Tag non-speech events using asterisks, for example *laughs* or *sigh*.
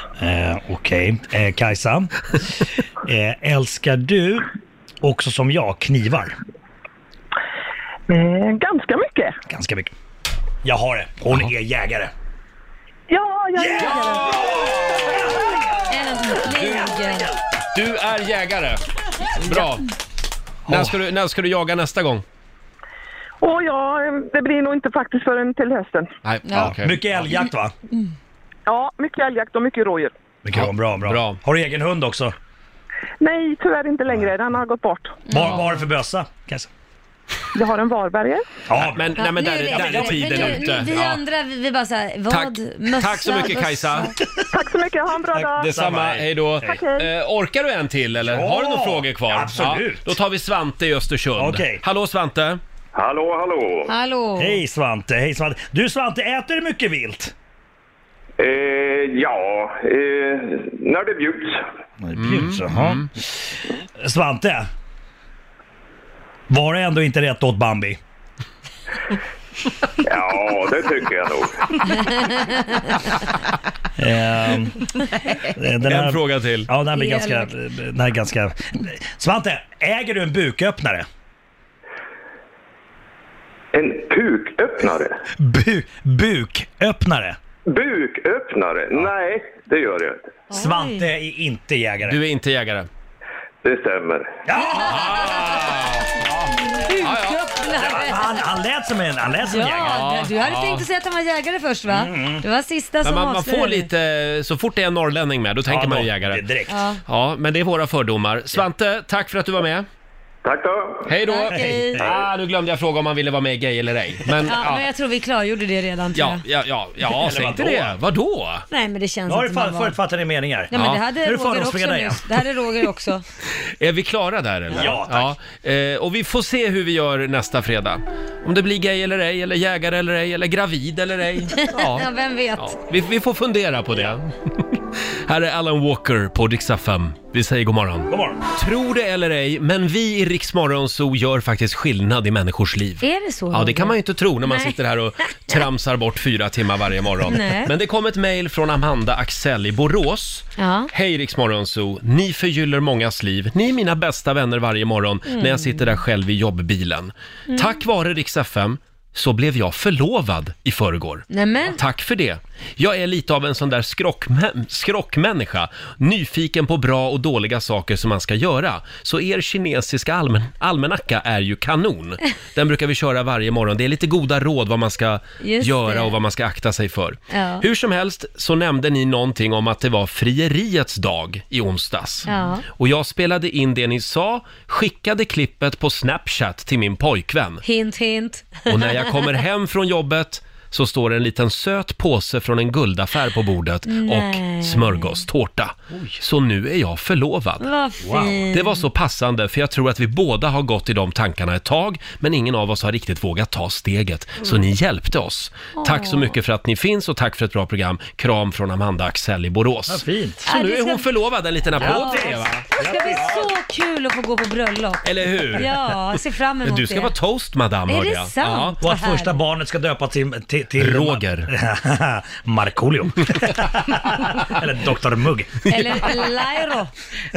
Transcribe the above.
Eh, Okej, eh, *laughs* Kajsa. eh, älskar du, också som jag, knivar? Eh, ganska mycket. Ganska mycket. Jag har det. Hon är jägare. Ja, jag är Äntligen! Du är jägare. Bra. När ska, du, när ska du jaga nästa gång? Och ja, det blir nog inte faktiskt förrän till hösten. Nej, Ja. okej. Mycket älgjakt va? Ja, mycket älgjakt och mycket rådjur. Mycket bra, bra, bra. Har du egen hund också? Nej, tyvärr inte längre. Den har gått bort. Vad vad har du för bössa, Kajsa? Jag har en Varberger. Ja, men, nej, men nu där, vet är- där vi. är tiden Men nu- ute. Vi Ja. andra, vi, vi bara såhär, vad? Tack. Mössa, Tack så mycket bössa. Kajsa. Tack så mycket, ha en bra dag. Detsamma, hej då. Tack, hej. Eh, orkar du en till eller? Ja, Har du några frågor kvar? absolut. då tar vi Svante i Östersund. Okej. Hallå Svante! Hallå, hallå. Hallå! Hej Svante, hej Svante. Du Svante, äter du mycket vilt? Eh, ja, eh, när det bjuds. Bjuds, jaha. Mm, Svante. Var det ändå inte rätt åt Bambi? *laughs* Ja, det tycker jag nog. Ehm, den En fråga till. Ja, den här blir ganska... Elak. Den här är ganska... Svante, äger du en buköppnare? En puköppnare? Bu, buköppnare? Buköppnare? Nej, det gör jag inte. Svante är inte jägare. Du är inte jägare. Det stämmer. Utkupplar. Han, han lät som en, han lät som en jägare. Ja, du hade Ja. Mm, tänkt att säga att han var jägare först va? Det var sista Men som man, man avslöjade får det. lite, så fort det är en norrlänning med, då tänker Ja, man ju då- jägare. det- Direkt. Ja. Ja, men det är våra fördomar. Svante, tack för att du var med. Tack då. Hej då! Tack, hej. Ah, nu glömde jag fråga om han ville vara med i Gay eller ej. Men, Ja, ja, men jag tror vi klargjorde det redan tror ja, jag. ja, ja, ja, Eller säg inte vadå? det. Vadå? Nej men det känns Nu har du inte som fa- han var. förutfattade meningar. Nej men Ja. det Nu är hade det Roger också fördomsfredag igen. nyss. Det hade Roger också. Är vi klara där eller? Ja, tack. Ja, eh, och vi får se hur vi gör nästa fredag. Om det blir gay eller ej, eller jägare eller ej, eller gravid eller ej. Ja, *laughs* Ja, vem vet. ja. Vi, vi får fundera på det. *laughs* Här är Alan Walker på Dixa 5. Vi säger god morgon. God morgon. Tro det eller ej, men vi i Rix Morgon Zoo gör faktiskt skillnad i människors liv. Är det så? Ja, det kan man ju inte tro när man Nej. sitter här *laughs* och tramsar bort fyra timmar varje morgon. Nej. Men det kom ett mejl från Amanda Axell i Borås. Ja. Hej Rix Morgonzoo, ni förgyller mångas liv. Ni är mina bästa vänner varje morgon Mm. när jag sitter där själv i jobbbilen. Tack vare Rix FM så blev jag förlovad i förrgår. Nej men, Tack för det. Jag är lite av en sån där skrockmä- skrockmänniska, nyfiken på bra och dåliga saker som man ska göra. Så er kinesiska almen- almanacka är ju *laughs* kanon. Den brukar vi köra varje morgon. Det är lite goda råd vad man ska Just göra det. och vad man ska akta sig för. Ja. Hur som helst så nämnde ni någonting om att det var frieriets dag i onsdags. Ja. Och jag spelade in det ni sa, skickade klippet på Snapchat till min pojkvän. hint hint. Och när jag kommer hem från jobbet så står det en liten söt påse från en guldaffär på bordet Nej. och smörgåstårta. Så nu är jag förlovad. Vad fint. Det var så passande för jag tror att vi båda har gått i de tankarna ett tag men ingen av oss har riktigt vågat ta steget. Så ni hjälpte oss. Tack så mycket för att ni finns och tack för ett bra program. Kram från Amanda Axell i Borås. Fint. Så Ja, nu det är hon ska- förlovad. En liten applåd till det va? Det ska bli så kul att få gå på bröllop. Eller hur? Ja, jag ser fram emot Du ska det. vara toast madame Är hörde det jag. sant? Ja. Och att Vad första härligt. barnet ska döpa till... till, till Roger. *laughs* Markoolio. *laughs* Eller Dr Mugg. *laughs* Eh, Eller Lairo.